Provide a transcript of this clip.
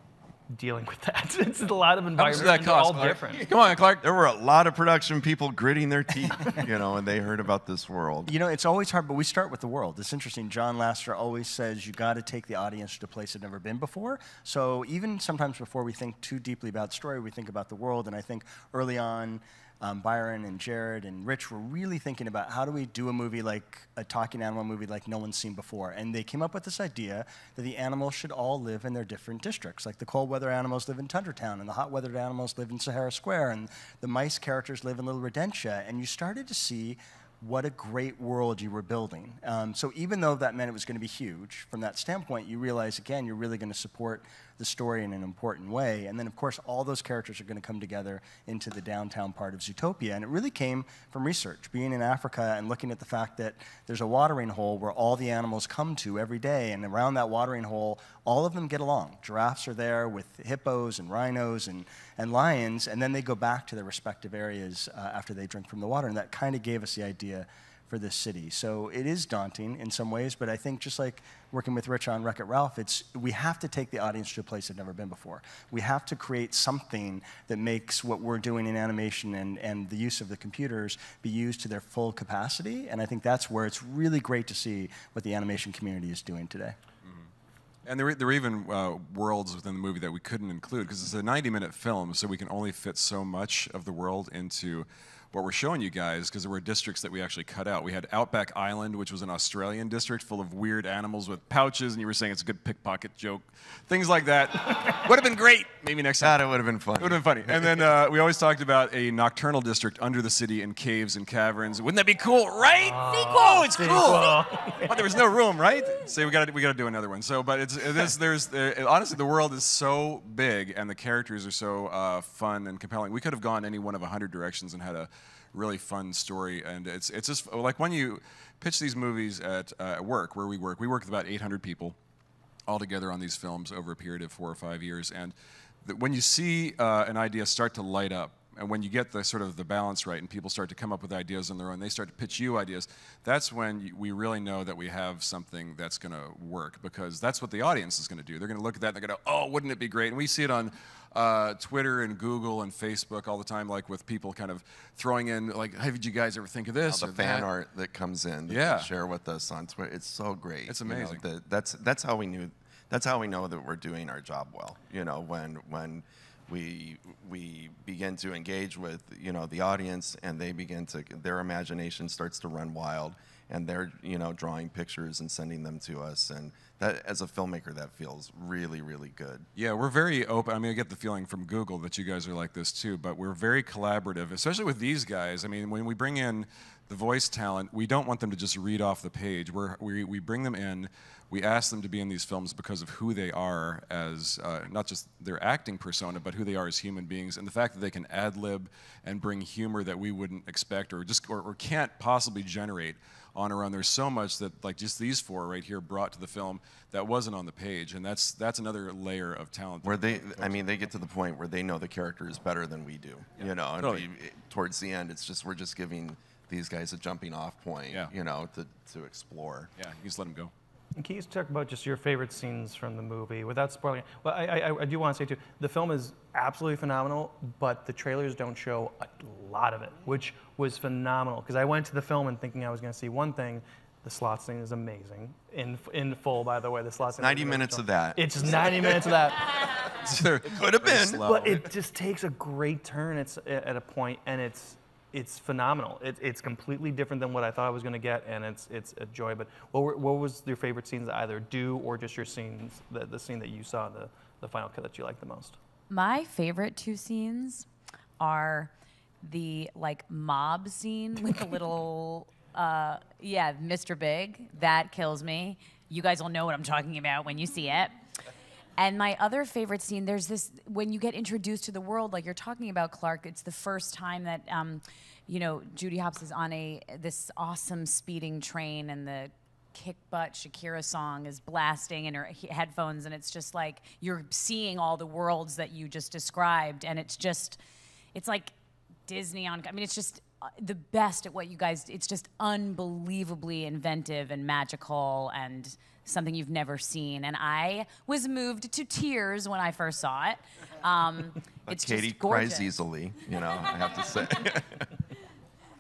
dealing with that? it's a lot of How much environments. that and they're cost? all Clark? different. Come on, Clark. There were a lot of production people gritting their teeth, you know, when they heard about this world. You know, it's always hard, but we start with the world. It's interesting. John Lasseter always says you got to take the audience to a place they've never been before. So even sometimes before we think too deeply about story, we think about the world. And I think early on, um, Byron and Jared and Rich were really thinking about how do we do a movie like a talking animal movie like no one's seen before. And they came up with this idea that the animals should all live in their different districts. Like the cold weather animals live in Tundra Town, and the hot weathered animals live in Sahara Square, and the mice characters live in Little Rodentia. And you started to see what a great world you were building. Um, so even though that meant it was going to be huge, from that standpoint, you realize again you're really going to support the story in an important way. And then of course all those characters are going to come together into the downtown part of Zootopia. And it really came from research, being in Africa and looking at the fact that there's a watering hole where all the animals come to every day, and around that watering hole, all of them get along. Giraffes are there with hippos and rhinos and, and lions, and then they go back to their respective areas uh, after they drink from the water. And that kind of gave us the idea for this city. So it is daunting in some ways, but I think just like working with Rich on Wreck It Ralph, it's we have to take the audience to a place they've never been before. We have to create something that makes what we're doing in animation and, and the use of the computers be used to their full capacity. And I think that's where it's really great to see what the animation community is doing today. And there, there were even uh, worlds within the movie that we couldn't include because it's a 90 minute film, so we can only fit so much of the world into what we're showing you guys because there were districts that we actually cut out. We had Outback Island, which was an Australian district full of weird animals with pouches, and you were saying it's a good pickpocket joke, things like that. would have been great. Maybe next time. That would have been fun. It would have been funny. And then uh, we always talked about a nocturnal district under the city in caves and caverns. Wouldn't that be cool, right? Oh, it's cool. but there was no room, right? So we got to we got to do another one. So, but it's it is there's there, honestly the world is so big and the characters are so uh, fun and compelling. We could have gone any one of a hundred directions and had a really fun story. And it's it's just like when you pitch these movies at uh, work where we work. We work with about 800 people all together on these films over a period of four or five years. And when you see uh, an idea start to light up, and when you get the sort of the balance right, and people start to come up with ideas on their own, they start to pitch you ideas. That's when we really know that we have something that's going to work because that's what the audience is going to do. They're going to look at that and they're going to, oh, wouldn't it be great? And we see it on uh, Twitter and Google and Facebook all the time, like with people kind of throwing in, like, hey, did you guys ever think of this? the or fan that? art that comes in, that Yeah. share with us on Twitter. It's so great. It's you know, amazing. that's that's how we knew. That's how we know that we're doing our job well. You know, when when we we begin to engage with you know the audience and they begin to their imagination starts to run wild and they're you know drawing pictures and sending them to us and that as a filmmaker that feels really really good. Yeah, we're very open. I mean, I get the feeling from Google that you guys are like this too, but we're very collaborative, especially with these guys. I mean, when we bring in the voice talent, we don't want them to just read off the page. We're, we, we bring them in, we ask them to be in these films because of who they are as uh, not just their acting persona, but who they are as human beings, and the fact that they can ad lib and bring humor that we wouldn't expect or just or, or can't possibly generate on our own. There's so much that like just these four right here brought to the film that wasn't on the page, and that's that's another layer of talent. Where they, I mean, they get to the point where they know the characters better than we do. You know, and Totally. we, towards the end, it's just we're just giving these guys a jumping off point. Yeah. You know, to to explore. yeah, you just let them go. And Can you talk about just your favorite scenes from the movie without spoiling? it? Well, I, I, I do want to say too, the film is absolutely phenomenal, but the trailers don't show a lot of it, which was phenomenal. Because I went to the film and thinking I was going to see one thing. The slot scene is amazing in in full, by the way. The slot scene. 90 amazing. minutes of that. It's just 90 minutes of that. Could have been. But it just takes a great turn it's, at a point, and it's it's phenomenal. It, it's completely different than what I thought I was going to get, and it's it's a joy. But what were, what was your favorite scenes, either do or just your scenes, the, the scene that you saw the the final cut that you liked the most? My favorite two scenes are the like mob scene with the little uh yeah, Mr. Big. That kills me. You guys will know what I'm talking about when you see it. And my other favorite scene, there's this when you get introduced to the world, like you're talking about Clark. It's the first time that, um, you know, Judy Hopps is on a this awesome speeding train, and the kick butt Shakira song is blasting in her he- headphones, and it's just like you're seeing all the worlds that you just described, and it's just, it's like Disney on. I mean, it's just uh, the best at what you guys. It's just unbelievably inventive and magical and something you've never seen. And I was moved to tears when I first saw it. Um, it's Katie just gorgeous. cries easily. You know, I have to say.